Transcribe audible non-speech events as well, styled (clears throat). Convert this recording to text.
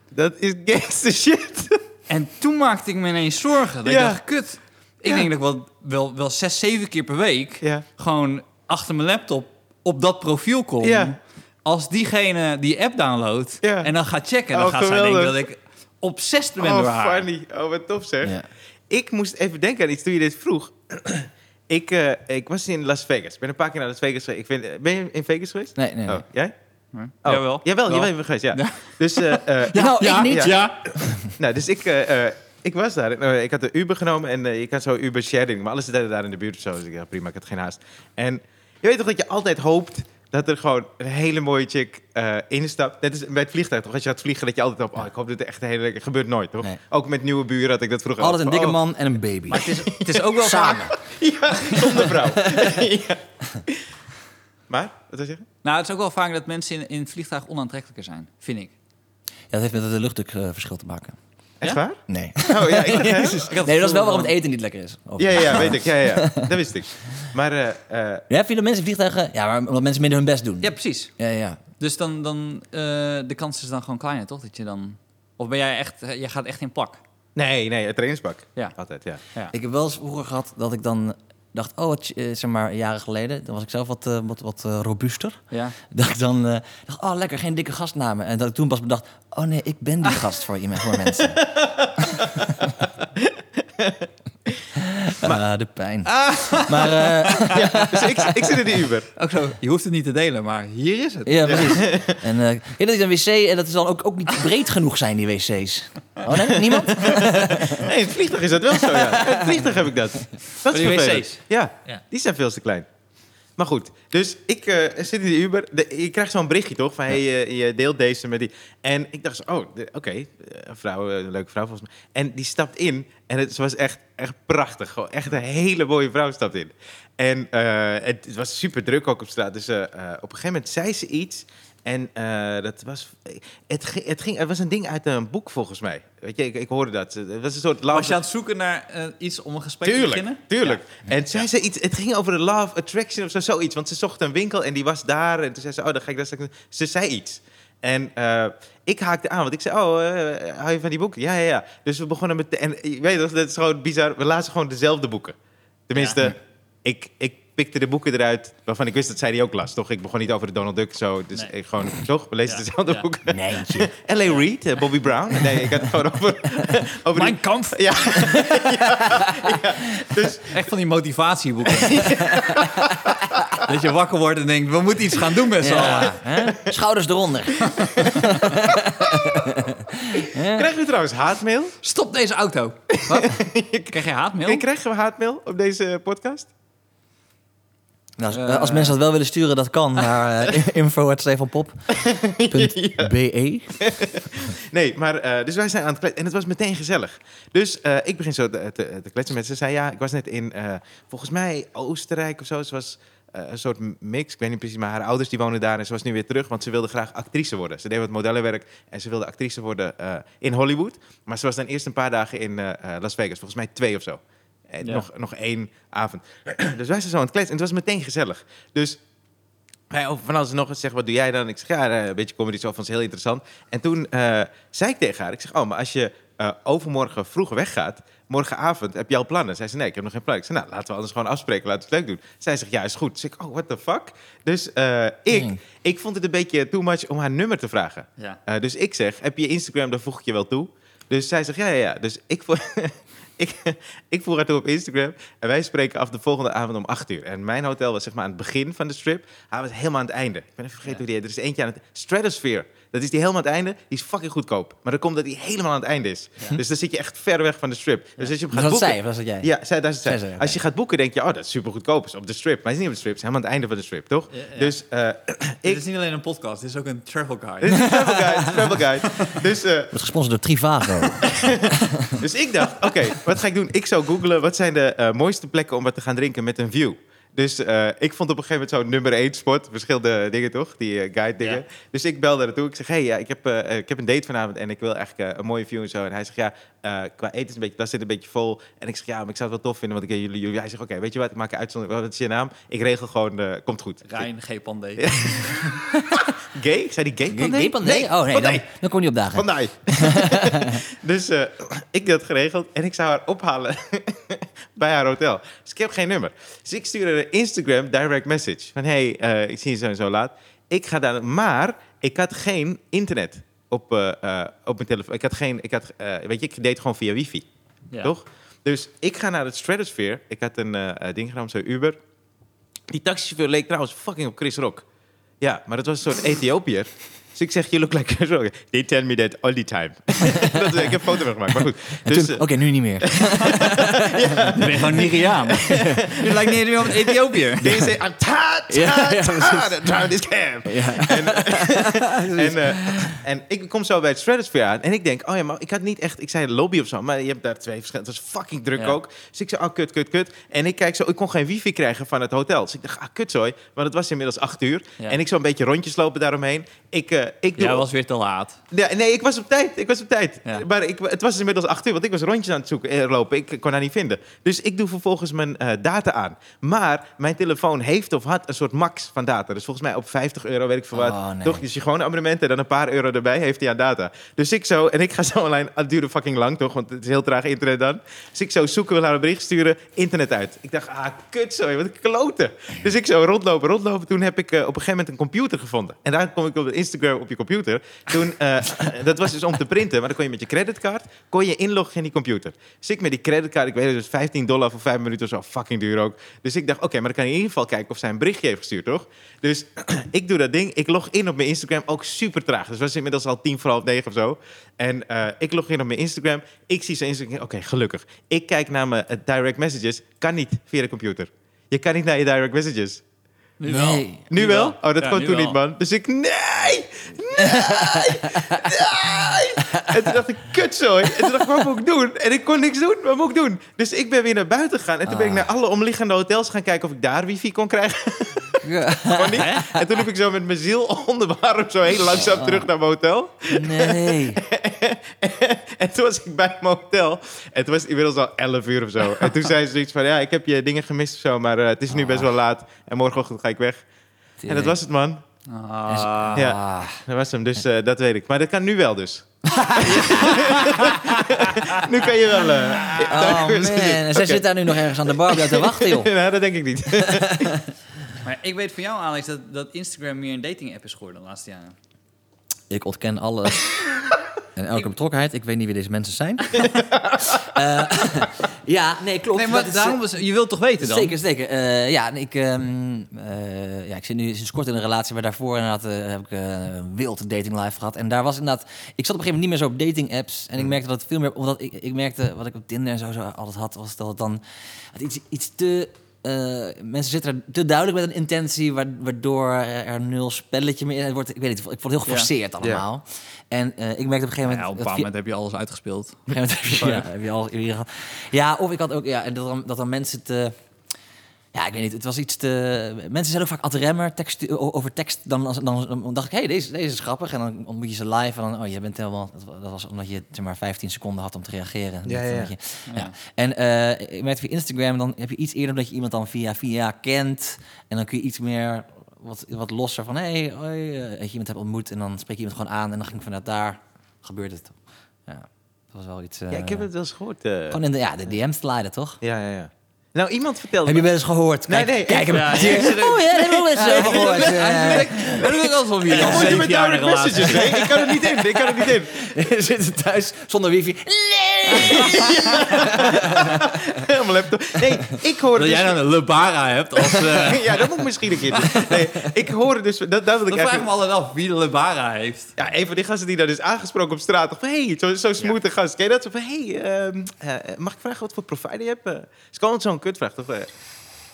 Dat is gangster shit. En toen maakte ik me ineens zorgen. Dat Ja. ik dacht, kut. Ik Ja. denk dat ik wel, wel, wel zes, zeven keer per week... Ja. gewoon achter mijn laptop op dat profiel kom. Ja. Als diegene die app downloadt Ja. en dan gaat checken... dan Oh, gaat zij denken geweldig. dat ik obsessed ben door Oh, haar. funny. Oh, wat tof zeg. Ja. Ik moest even denken aan iets toen je dit vroeg. (clears throat) ik, eh, ik was in Las Vegas. Ik ben een paar keer naar Las Vegas geweest. Ik vind, ben je in Vegas geweest? Nee, nee, nee. Oh, jij? Ja. Oh. Jawel. Jawel, Wel. jawel, je bent geweest, ja. Ja. Dus, eh, eh, (laughs) Ja, nou, ik ja. niet. Ja. nou, dus ik, eh, eh, ik was daar. Eh, ik had de Uber genomen en eh, je kan zo Uber sharing. Maar alles is daar in de buurt of zo. Dus ik dacht, prima, ik had geen haast. En je weet toch dat je altijd hoopt dat er gewoon een hele mooie chick eh, instapt. Net als bij het vliegtuig, toch? Als je gaat vliegen, dat je altijd op... Oh, ik hoop dat er echt een hele... gebeurt nooit, toch? Nee. Ook met nieuwe buren had ik dat vroeger (laughs) Altijd een altijd. dikke Oh, man en een baby. Maar het is, het is ook wel Samen. vaak... (laughs) Ja, zonder vrouw. ja. Maar, wat wil je zeggen? Nou, het is ook wel vaak dat mensen in, in het vliegtuig onaantrekkelijker zijn, vind ik. Ja, dat heeft met het luchtdrukverschil te maken. Echt Ja? waar? Nee. Oh ja, ik dacht, (laughs) hè? Ik had Nee, dat is wel vroeger waarom het eten niet lekker is. ja, ja, ja, weet ik. Ja, ja, ja. dat wist ik. Maar eh, eh, Ja, vinden mensen in vliegtuigen... Ja, maar omdat mensen minder hun best doen. Ja, precies. Ja, ja. Dus dan, dan eh, de kans is dan gewoon kleiner, toch? Dat je dan... Of ben jij echt... eh, Jij gaat echt in pak. nee, nee, het trainingspak. Ja. Altijd, ja. Ik heb wel eens vroeger gehad dat ik dan dacht... Oh, wat, eh, zeg maar, jaren geleden. Dan was ik zelf wat, eh, wat, wat eh, robuuster. Ja. Dat ik dan eh, dacht, oh lekker, geen dikke gastnamen. En dat ik toen pas bedacht, oh nee, ik ben die gast voor, iemand, voor mensen. Maar Ah, de pijn. Maar eh, ja dus ik, ik zit in de Uber. Ook zo, je hoeft het niet te delen, maar hier is het. ja, precies. En eh, ja, dat is een wc en dat is dan ook, ook niet breed genoeg zijn, die wc's. Oh nee, niemand? Nee, in het vliegtuig is dat wel zo, ja. (laughs) In het vliegtuig heb ik dat. Dat is die vervelend. wc's? Ja, Ja. die zijn veel te klein. Maar goed, dus ik eh, zit in de Uber. De- je krijgt zo'n berichtje, toch? Van, hey, eh, je deelt deze met die. En ik dacht, zo, oh, de- oké, eh, een vrouw, eh, een leuke vrouw volgens mij. En die stapt in en het, ze was echt, echt prachtig. Gewoon echt een hele mooie vrouw stapt in. En eh, het, het was super druk ook op straat. Dus eh, eh, op een gegeven moment zei ze iets. En eh, dat was, het, ge- het, ging, het was een ding uit een boek volgens mij. Weet je, ik, ik hoorde dat. Het was een soort Was love je aan het zoeken naar eh, iets om een gesprek te Tuurlijk, beginnen? tuurlijk. En zei ze iets, het ging over de love attraction of zo, zoiets. Want ze zocht een winkel en die was daar. En toen zei ze, oh, dan ga ik daar straks... Ze zei iets. En eh, ik haakte aan, want ik zei, oh, eh, hou je van die boeken? Ja, ja, ja. Dus we begonnen met... En je weet je, dat is gewoon bizar. We lazen gewoon dezelfde boeken. Tenminste, ik, ik pikte de boeken eruit waarvan ik wist dat zij die ook las, toch? Ik begon niet over de Donald Duck zo. Dus Nee. ik gewoon, toch? We lezen Ja, dezelfde ja. boeken. Nee, (laughs) joh. L.A. Reid, eh, Bobby Brown. Nee, ik had het gewoon (laughs) over... over die- Mijn kamp. (laughs) ja. Ja, ja. Dus Echt van die motivatieboeken. dat je wakker wordt en denkt, we moeten iets gaan doen met z'n allen. Ja, hè? Schouders eronder. Krijgen we trouwens haatmail? Stop deze auto. Wat? (laughs) Krijg je haatmail? Hey, Krijgen we haatmail op deze podcast? Nou, als, Eh. als mensen dat wel willen sturen, dat kan naar (laughs) uh, info.stefanpop.be. Nee, maar eh, dus wij zijn aan het kletsen. En het was meteen gezellig. Dus eh, ik begin zo te, te, te kletsen met ze. Ze zei ja, ik was net in, eh, volgens mij, Oostenrijk of zo. Ze was eh, een soort mix. Ik weet niet precies, maar haar ouders die wonen daar. En ze was nu weer terug, want ze wilde graag actrice worden. Ze deed wat modellenwerk en ze wilde actrice worden eh, in Hollywood. Maar ze was dan eerst een paar dagen in eh, eh, Las Vegas. Volgens mij twee of zo. En Ja. Eh, nog, nog één avond. (clears throat) dus wij zijn zo aan het kletsen. En het was meteen gezellig. Dus Hij over van alles en nog eens zegt, wat doe jij dan? Ik zeg, ja, eh, een beetje comedy zo, vond ze heel interessant. En toen eh, zei ik tegen haar, ik zeg, oh, maar als je eh, overmorgen vroeg weggaat, morgenavond, heb je al plannen? Zij zei, nee, ik heb nog geen plannen. Ik zei, nou, laten we anders gewoon afspreken, laten we het leuk doen. Zij zegt, ja, is goed. Dus ik, oh, what the fuck? Dus eh, ik, Hmm. ik vond het een beetje too much om haar nummer te vragen. Ja. Eh, dus ik zeg, heb je Instagram, dan voeg ik je wel toe. Dus zij zegt, ja, ja, ja. Dus ik, vo- (laughs) ik, ik voeg haar toe op Instagram. En wij spreken af de volgende avond om 8 uur. En mijn hotel was zeg maar aan het begin van de strip. Haar was helemaal aan het einde. Ik ben even vergeten hoe die heet. Er is eentje aan het... Stratosphere. Dat is die helemaal aan het einde. Die is fucking goedkoop. Maar dat komt dat die helemaal aan het einde is. Dus dan zit je echt ver weg van de strip. Dus als je hem Dus gaat dat boeken... zij, of was dat jij? Ja, zij, daar is het Zij zij. zei, oké. Als je gaat boeken, denk je, oh, dat is super goedkoop. Is op de strip. Maar het is niet op de strip. Het is helemaal aan het einde van de strip, toch? Ja, ja. Dus eh, (laughs) Dit ik... is niet alleen een podcast, dit is ook een travel Dit guide. is een travel guide, travel guide. Dus eh, Wordt gesponsord door (laughs) Trivago. Dus ik dacht, oké, wat ga ik doen? Ik zou googlen, wat zijn de eh, mooiste plekken om wat te gaan drinken met een view? Dus eh, ik vond op een gegeven moment zo'n nummer 1 spot. Verschillende dingen toch? Die eh, guide dingen. Ja. Dus ik belde naartoe. Ik zeg, hey, ja, ik, heb, eh, eh, ik heb een date vanavond en ik wil eigenlijk eh, een mooie view en zo. En hij zegt, ja, eh, qua eten is een beetje, dat zit een beetje vol. En ik zeg, ja, maar ik zou het wel tof vinden, want ik ken jullie, jullie. Hij zegt, oké, weet je wat, ik maak een uitzondering. Wat is je naam? Ik regel gewoon, eh, komt goed. Rijn G. Pandé. Gay? Zei die gay? Gay Pandé? Oh nee, dan, dan kon je op dagen. Vandaag. (laughs) dus eh, ik had geregeld en ik zou haar ophalen (laughs) bij haar hotel. Dus ik heb geen nummer. Dus ik stuurde een Instagram direct message. Van hey, eh, ik zie je zo en zo laat. Ik ga daar, maar ik had geen internet op, eh, eh, op mijn telefoon. Ik had geen, ik had, eh, weet je, ik deed gewoon via wifi. Ja. Toch? Dus ik ga naar het Stratosphere. Ik had een eh, eh, ding genomen, zo Uber. Die taxichauffeur leek trouwens fucking op Chris Rock. Ja, maar dat was een soort Ethiopiër. Dus ik zeg, you look like a Zorg. They tell me that all the time. (laughs) dat, eh, ik heb een foto van gemaakt, maar goed. Dus, Natuurlijk, Oké, nu niet (laughs) meer. (laughs) Nu ben je gewoon Nigeriaan. Je lijkt niet helemaal op een Ethiopiër. (laughs) They say, I'm tired, Ja, ja, tired, precies. tired of driving this cab. (laughs) En, eh, en ik kom zo bij het Stratosphere aan. En ik denk, oh ja, maar ik had niet echt... Ik zei lobby of zo, maar je hebt daar twee verschillende... Het was fucking druk Ja. ook. Dus ik zei, oh, kut, kut, kut. En ik kijk zo, ik kon geen wifi krijgen van het hotel. Dus ik dacht, ah, kutzooi. Maar het was inmiddels acht uur. Ja. En ik zou een beetje rondjes lopen daaromheen. Ik, eh, ik doe... Jij was weer te laat. Ja, nee, ik was op tijd. Ik was op tijd. Ja. Maar ik, het was inmiddels acht uur, want ik was rondjes aan het zoeken, eh, lopen. Ik kon haar niet vinden. Dus ik doe vervolgens mijn eh, data aan. Maar mijn telefoon heeft of had een soort max van data. Dus volgens mij op 50 euro, weet ik veel wat. Oh, nee. Toch? Dus je gewoon een abonnement en dan een paar euro erbij heeft hij aan data. Dus ik zo, en ik ga zo online, het duurde fucking lang toch, want het is heel traag internet dan. Dus ik zo zoeken, wil haar een bericht sturen, internet uit. Ik dacht, ah, kut zo, wat een klote. Dus ik zo rondlopen, rondlopen. Toen heb ik eh, op een gegeven moment een computer gevonden. En daar kom ik op Instagram op je computer. Toen, eh, dat was dus om te printen, maar dan kon je met je creditcard, kon je inloggen in die computer. Dus ik met die creditcard, ik weet het, dus 15 dollar voor 5 minuten of zo, fucking duur ook. Dus ik dacht, oké, maar dan kan je in ieder geval kijken of zij een berichtje heeft gestuurd, toch? Dus (clears throat) ik doe dat ding. Ik log in op mijn Instagram. Ook super traag. Dus het was inmiddels al tien voor half negen of zo. En eh, ik log in op mijn Instagram. Ik zie zijn Instagram. Oké, gelukkig. Ik kijk naar mijn eh, direct messages. Kan niet via de computer. Je kan niet naar je direct messages. Nu Nee. Nu, Nu wel? wel. Oh, dat Ja, kon nu toen wel. niet, man. Dus ik, nee! Nee! Nee! En toen dacht ik, kutzooi. En toen dacht ik, wat moet ik doen? En ik kon niks doen. Wat moet ik doen? Dus ik ben weer naar buiten gegaan. En toen ben ik Ah. naar alle omliggende hotels gaan kijken of ik daar wifi kon krijgen. Ja. Gewoon (laughs) niet. En toen heb ik zo met mijn ziel (laughs) onder mijn arm zo heel Ah. langzaam terug naar mijn hotel. (laughs) Nee. En toen was ik bij mijn hotel. En toen was het inmiddels al 11 uur of zo. En toen zei ze zoiets van, ja, ik heb je dingen gemist of zo, maar eh, het is nu best wel laat. En morgenochtend ga ik weg. (laughs) En dat was het, man. Ah. Ja. Ah. Dat was hem, dus eh, dat weet ik. Maar dat kan nu wel (laughs) dus. nu kan je wel... eh, Oh man, daar- zij Oké. zit daar nu nog ergens aan de bar te (laughs) wachten, joh. Nou, dat denk ik niet. Maar ik weet van jou, Alex, dat, dat Instagram meer een dating app is geworden de laatste jaren. Ik ontken alles (laughs) en elke betrokkenheid. Ik weet niet wie deze mensen zijn. Eh, (laughs) ja, nee, klopt. Nee, maar Dat is, daarom was, je wilt toch weten dan? Zeker, zeker. Eh, ja, en ik, ehm, eh, ja, ik zit nu sinds kort in een relatie, maar daarvoor inderdaad, eh, heb ik eh, een wild dating life gehad. En daar was inderdaad, ik zat op een gegeven moment niet meer zo op dating apps. Mm. En ik merkte dat het veel meer, omdat ik, ik merkte wat ik op Tinder en zo, zo altijd had, was dat het dan het iets, iets te. eh, mensen zitten er te duidelijk met een intentie, wa- waardoor er, er nul spelletje meer in het wordt. Ik weet niet, ik vond het heel geforceerd allemaal. En eh, ik merkte op een gegeven moment. Ja, op een bepaald dat via- moment heb je alles uitgespeeld. op een (laughs) gegeven moment heb je, ja, heb je al heb je gehad. Ja, of ik had ook, ja, dat dan, dat dan mensen te. Ja, ik weet niet, het was iets te... Mensen zijn ook vaak ad remmer tekst, o- over tekst. Dan, als- dan, dan dacht ik, hé, hey, deze, deze is grappig. En dan ontmoet je ze live. En dan, oh, je bent helemaal... Dat wa- dat was omdat je zeg maar 15 seconden had om te reageren. Ja, Dat- ja, dat ja. je- ja. En eh ik merkte via Instagram, dan heb je iets eerder dat je iemand dan via via kent. En dan kun je iets meer, wat, wat losser van... Hé, hey, hoi, eh, dat je iemand hebt ontmoet. En dan spreek je iemand gewoon aan. En dan ging ik vanuit daar, gebeurt het. Ja, dat was wel iets... eh, Ja, ik heb het wel eens gehoord. eh. Gewoon in de, ja, de DM sliden, toch? Ja, ja, ja. Nou, iemand vertelde... Heb je wel eens gehoord? Nee, Kijk, nee, kijk ik- hem. Ja, ja, Oh ja, dat heb ik wel eens eh, gehoord. eh. Dat heb ik altijd (laughs) van wie. Ik moet je met direct messages, hè? Ik kan er niet in, ik kan er niet in. Zitten thuis zonder wifi. (laughs) Helemaal laptop. Nee, ik hoorde Dat jij dus... dan een Lebara hebt als... eh, (laughs) ja, dat moet ik misschien een keer doen. Nee, ik hoorde dus... Dat, dat wil ik dat vraag ik eigenlijk... me altijd af, wie de Lebara heeft. Ja, een van die gasten die daar dus aangesproken op straat. dacht Van, hey, zo, zo smooth een gast. Ken je dat? Zo van, hey, ehm, eh, mag ik vragen wat voor provider je hebt? Eh, is gewoon zo'n kutvraag, toch? Eh,